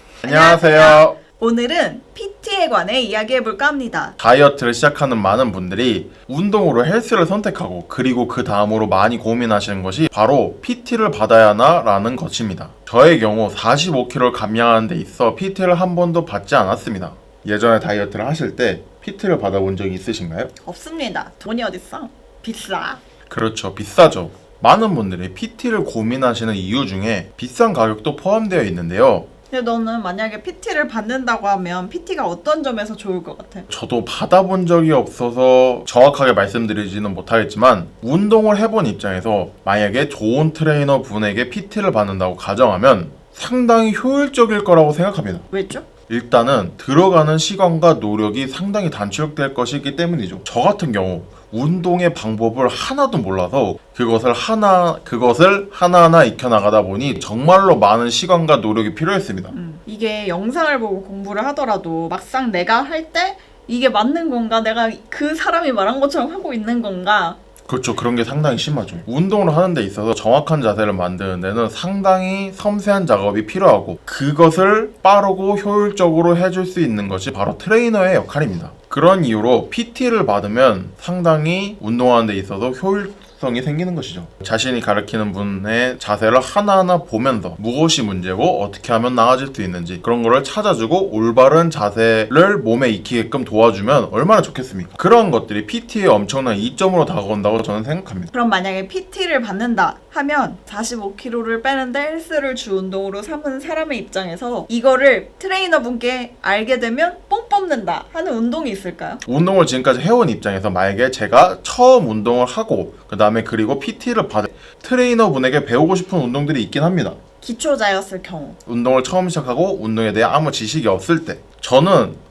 안녕하세요. 오늘은 PT에 관해 이야기해 볼까 합니다. 다이어트를 시작하는 많은 분들이 운동으로 헬스를 선택하고 그리고 그 다음으로 많이 고민하시는 것이 바로 PT를 받아야 하나 라는 것입니다. 저의 경우 45kg를 감량하는 데 있어 PT를 한 번도 받지 않았습니다. 예전에 다이어트를 하실 때 PT를 받아본 적이 있으신가요? 없습니다. 돈이 어딨어? 비싸. 그렇죠. 비싸죠. 많은 분들이 PT를 고민하시는 이유 중에 비싼 가격도 포함되어 있는데요. 근데 너는 만약에 PT를 받는다고 하면 PT가 어떤 점에서 좋을 것 같아? 저도 받아본 적이 없어서 정확하게 말씀드리지는 못하겠지만 운동을 해본 입장에서 만약에 좋은 트레이너 분에게 PT를 받는다고 가정하면 상당히 효율적일 거라고 생각합니다. 왜죠? 일단은 들어가는 시간과 노력이 상당히 단축될 것이기 때문이죠. 저 같은 경우 운동의 방법을 하나도 몰라서 그것을 하나 그것을 하나하나 익혀 나가다 보니 정말로 많은 시간과 노력이 필요했습니다. 음, 이게 영상을 보고 공부를 하더라도 막상 내가 할 때 이게 맞는 건가? 내가 그 사람이 말한 것처럼 하고 있는 건가? 그렇죠. 그런 게 상당히 심하죠. 운동을 하는 데 있어서 정확한 자세를 만드는 데는 상당히 섬세한 작업이 필요하고 그것을 빠르고 효율적으로 해줄 수 있는 것이 바로 트레이너의 역할입니다. 그런 이유로 PT를 받으면 상당히 운동하는 데 있어서 효율 성이 생기는 것이죠. 자신이 가르치는 분의 자세를 하나하나 보면서 무엇이 문제고 어떻게 하면 나아질 수 있는지 그런 거를 찾아주고 올바른 자세를 몸에 익히게끔 도와주면 얼마나 좋겠습니까? 그런 것들이 PT의 엄청난 이점으로 다가온다고 저는 생각합니다. 그럼 만약에 PT를 받는다 하면 45kg를 빼는데 헬스를 주 운동으로 삼은 사람의 입장에서 이거를 트레이너 분께 알게 되면 뽕 뽑는다 하는 운동이 있을까요? 운동을 지금까지 해온 입장에서 만약에 제가 처음 운동을 하고 그 다음에 그리고 PT를 받은 트레이너 분에게 배우고 싶은 운동들이 있긴 합니다. 기초자였을 경우 운동을 처음 시작하고 운동에 대해 아무 지식이 없을 때 저는